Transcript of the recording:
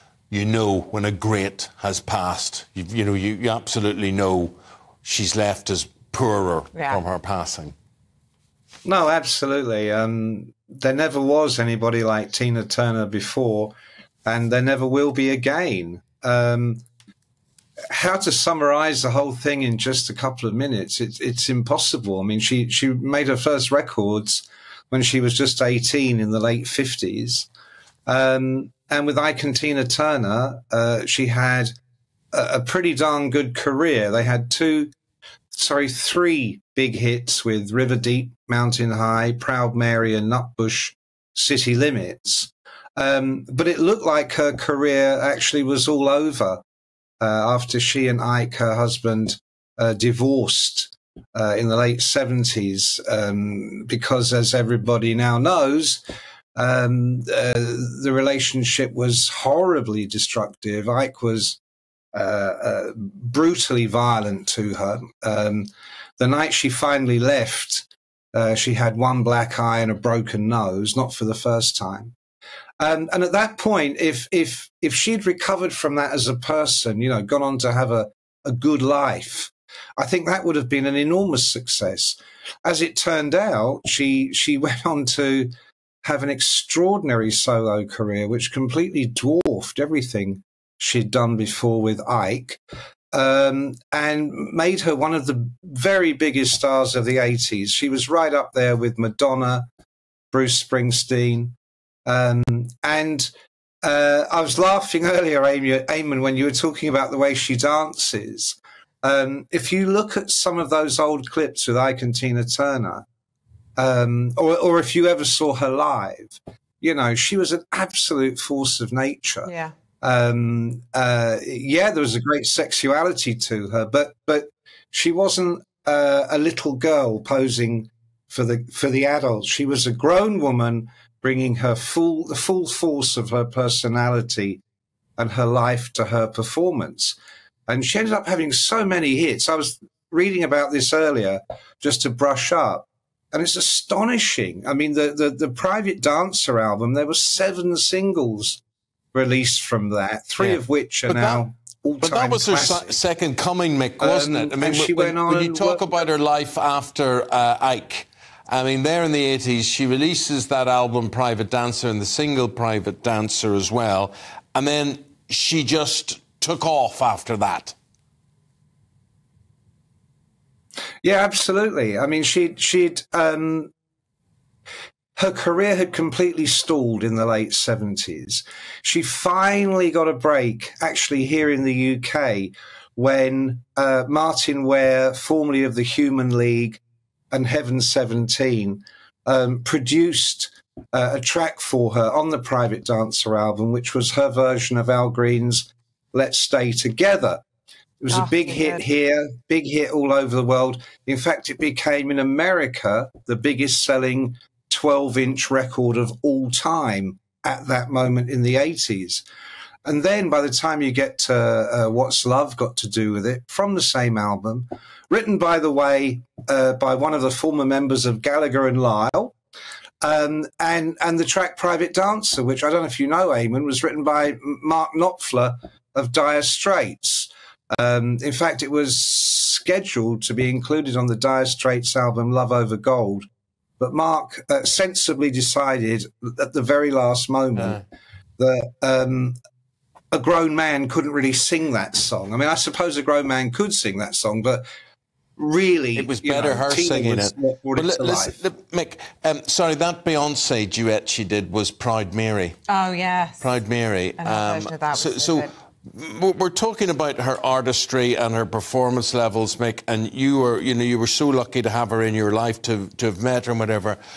you know when a great has passed. You, you know, you, you, absolutely know she's left as poorer yeah. from her passing. No, absolutely. Um, there never was anybody like Tina Turner before, and there never will be again. Um, how to summarize the whole thing in just a couple of minutes? It's it's impossible. I mean, she she made her first records when she was just eighteen in the late fifties, um, and with Ike and Tina Turner, uh, she had a, a, pretty darn good career. They had two, sorry, three big hits with River Deep, Mountain High, Proud Mary, and Nutbush City Limits. Um, but it looked like her career actually was all over after she and Ike, her husband, uh, divorced uh, in the late 70s, um, because as everybody now knows, um, uh, the relationship was horribly destructive. Ike was uh, uh, brutally violent to her. Um, the night she finally left, she had one black eye and a broken nose, not for the first time. Um, and at that point, if if if she'd recovered from that as a person, you know, gone on to have a, a good life, I think that would have been an enormous success. As it turned out, she she went on to have an extraordinary solo career, which completely dwarfed everything she'd done before with Ike, um, and made her one of the very biggest stars of the 80s. She was right up there with Madonna, Bruce Springsteen, um, and uh, I was laughing earlier, Amy, Eamonn, when you were talking about the way she dances. Um, if you look at some of those old clips with Ike and Tina Turner, um, or, or if you ever saw her live, you know, she was an absolute force of nature. Yeah. Um, uh, yeah, there was a great sexuality to her, but but she wasn't uh, a little girl posing for the for the adults. She was a grown woman bringing her full the full force of her personality and her life to her performance. And she ended up having so many hits. I was reading about this earlier just to brush up. And it's astonishing. I mean, the, the, the Private Dancer album, there were seven singles released from that, three yeah. of which are but now. That, but that was classic. her second coming, Mick, wasn't um, it? I mean, she when, went on when you talk about her life after uh, Ike, I mean, there in the 80s, she releases that album, Private Dancer, and the single Private Dancer as well. And then she just took off after that. Yeah, absolutely. I mean, she'd, she'd, um, her career had completely stalled in the late 70s. She finally got a break, actually, here in the UK, when uh, Martyn Ware, formerly of the Human League, and Heaven 17 um, produced uh, a track for her on the Private Dancer album, which was her version of Al Green's Let's Stay Together. It was oh, a big hit here, big hit all over the world. In fact, it became in America the biggest selling 12 inch record of all time at that moment in the 80s. And then by the time you get to uh, What's Love Got to Do with It from the same album, written, by the way, uh, by one of the former members of Gallagher and Lyle. Um, and and the track "Private Dancer," which I don't know if you know, Eamonn, was written by Mark Knopfler of Dire Straits. Um, in fact, it was scheduled to be included on the Dire Straits album "Love Over Gold," but Mark uh, sensibly decided at the very last moment uh. that um, a grown man couldn't really sing that song. I mean, I suppose a grown man could sing that song, but really, it was better know, her Tina singing it. But listen, Mick, um, sorry, that Beyonce duet she did was "Proud Mary." Oh yes, "Proud Mary." Um, so, so, so we're talking about her artistry and her performance levels, Mick, and you were, you know, you were so lucky to have her in your life to to have met her and whatever.